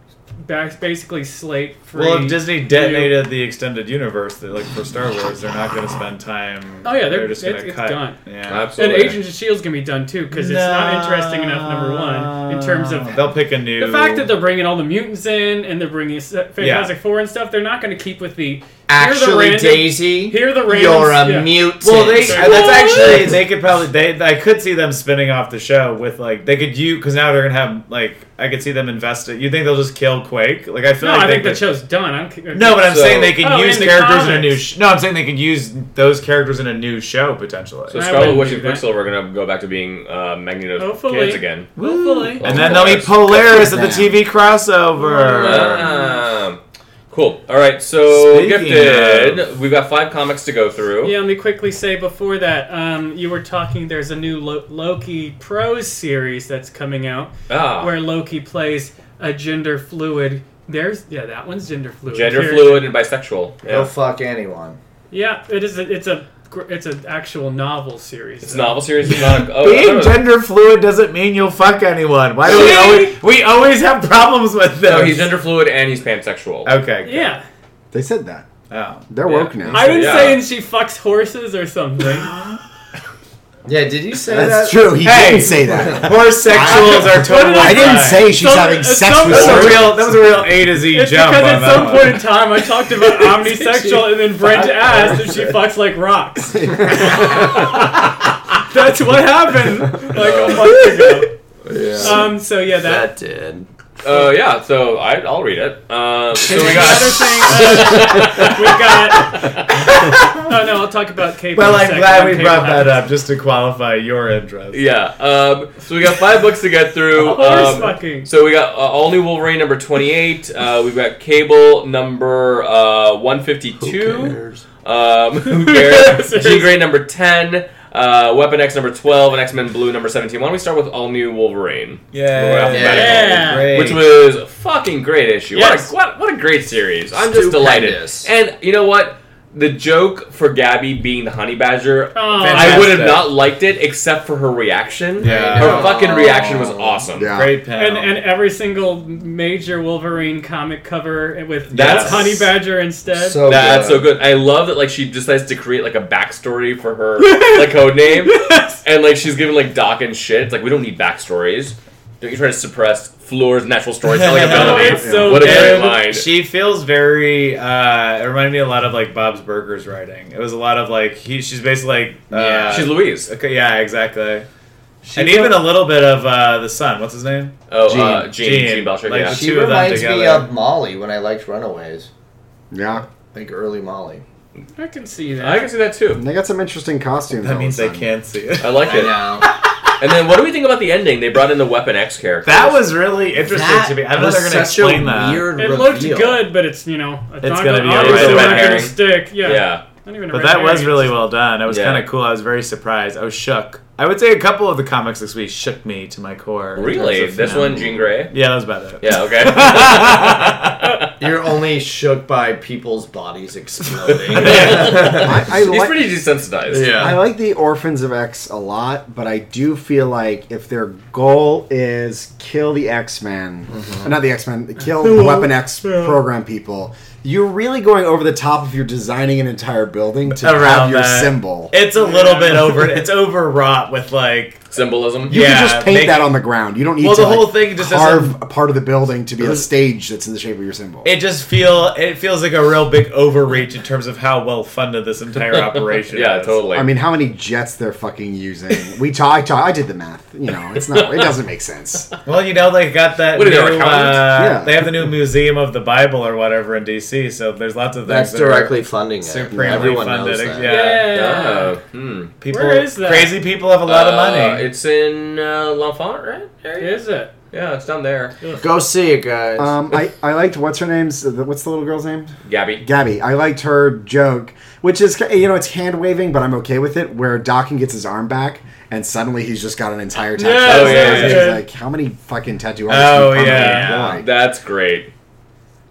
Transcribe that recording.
ba- basically slate free. Well, if Disney detonated the extended universe, that, like for Star Wars, they're not going to spend time. Oh, yeah, they're- just it's- going to it's cut. done. Yeah, and Absolutely. Agents of Shield's gonna be done too because it's not interesting enough. Number one, in terms of they'll pick a new. the fact that they're bringing all the mutants in and they're bringing S- uh, Fantastic Four and stuff, they're not going to keep with the here are the Actually, random, Daisy, here are the randoms- you're a yeah. mutant. well, they Sorry. that's actually they could probably they I could see them spinning off the show with like they could you because now they're gonna have like I could see them invest it. You think they'll just kill Quake? Like I feel No, like I they think could, the show's done. I don't, ca- No, but I'm So- saying they can Oh, use in the characters in a comics. new. Sh- no, I'm saying they can use those characters in a new show potentially. So I Scarlet wouldn't Witch do and that. Quicksilver are gonna go back to being uh, Magneto's Hopefully. kids again. hopefully. Well, And then there'll be Polaris at the TV crossover. Um, cool. All right. So Speaking gifted. We've got five comics to go through. Yeah, let me quickly say before that, um, you were talking. There's a new Lo- Loki Pros series that's coming out Ah, where Loki plays a gender fluid. There's yeah, that one's gender fluid. gender Here- fluid and bisexual. Oh, Go Yeah. fuck anyone. Yeah, it is. A, it's a gr- it's an actual novel series. It's a novel series. It's not. A, oh, I thought it Being was- gender fluid doesn't mean you'll fuck anyone. Why do we See? always we always have problems with this? No, he's gender fluid and he's pansexual. Okay. good. Yeah, They said that Oh. they're woke now. I was Yeah. saying she fucks horses or something. Yeah, did you say That's that? true. He Hey! didn't say that. Horse sexuals Oh. are totally. I didn't fine. say she's So- having it's sex so- with That was a someone. real. That was a real A to Z It's jump. because on at that some one. point in time I talked about omnisexual, and then Brent asked if she fucks like rocks. That's what happened like a month ago. Um. So yeah, that. That did. Uh, yeah. So I, I'll read it. Uh, so we Another got. thing. uh, we got. Oh no, I'll talk about cable. Well, in a I'm second, glad we when cable brought that happens. up just to qualify your interest. Yeah. Um, so we got five books to get through. Horse Um, fucking. So we got uh, all new Wolverine number twenty eight. Uh, we've got Cable number uh, one fifty two. Um, who cares? G grade number ten. Uh, Weapon X number twelve and X Men Blue number seventeen. Why don't we start with all new Wolverine? We're Yeah. alphabetical. Yeah. Great. Which was a fucking great issue. Yes. What, a, what, what a great series. I'm just Stupendous. delighted. And you know what? the joke for Gabby being the honey badger, Oh. I would have Fantastic. not liked it except for her reaction. Yeah. Her Oh. fucking reaction was Aww. awesome. Yeah. Great panel. And, and every single major Wolverine comic cover with That's- that's Honey Badger instead. Oh, So That's good. so good. I love that like she decides to create like a backstory for her like code name. And like she's giving like Doc and shit. It's like we don't need backstories. Don't you try to suppress Fleur's natural storytelling Oh, ability? it's so what a great good. line. She feels very. Uh, it reminded me a lot of like Bob's Burgers writing. It was a lot of like he. She's basically like. Uh, Yeah. She's Louise. Okay, yeah, exactly. She and felt- even a little bit of uh, the son. What's his name? Oh, uh, Gene. Gene. Gene, Belcher. Like, yeah. she- She two of them reminds me together. of Molly when I liked Runaways, Yeah. like early Molly. I can see Oh, I that. can see that too. And they got some interesting costumes. That all means of a they sudden. can't see it. I like I it. know. And then what do we think about the ending? They brought in the Weapon X character. That was really interesting That to me. I don't know if was they're gonna such a explain that. Weird it reveal. looked good, but it's you know it's not gonna gonna, be a obviously red not gonna herring. stick. Yeah, yeah. Not even a But red that was herring. really well done. It was Yeah. kind of cool. I was very surprised. I was shook. I would say a couple of the comics this week shook me to my core. in terms Really? of, This you know- one, Jean Grey? Yeah, that was about it. Yeah, okay. You're only shook by people's bodies exploding. I, I He's like- pretty desensitized. Yeah. I like the Orphans of X a lot, but I do feel like if their goal is kill the X Men, Mm-hmm. not the X Men, kill the Weapon X program people, you're really going over the top if you're designing an entire building to have Around your that. symbol. It's a little bit over. It's overwrought with like Symbolism. you yeah, can just paint make- that on the ground. You don't need Well, to the whole like, thing just carve doesn't- a part of the building to be a stage that's in the shape of your symbol. it just feel it feels like a real big overreach in terms of how well funded this entire operation Yeah, is. totally. I mean, how many jets they're fucking using? We talk, I, ta- I did the math. You know, it's not. It doesn't make sense. Well, you know, they got that What are new, they, uh, our accountants? Yeah. they have the new museum of the Bible or whatever in DC, so there's lots of things That's that are directly funding it. supremely Everyone funded. knows that. Yeah. Yeah. Uh, hmm. People Where is that? crazy people have a lot of Uh, money. It's in uh, L'Enfant, right? Area? Is it? Yeah, it's down there. Go see it, guys. Um, I, I liked what's her name's. the- What's the little girl's name? Gabby. Gabby, I liked her joke, which is you know it's hand waving, but I'm okay with it. Where Dawkins gets his arm back, and suddenly he's just got an entire tattoo. Yeah, Oh, yeah, He's yeah. like, how many fucking tattoo artists? Oh, do you permanently yeah. employ? That's great.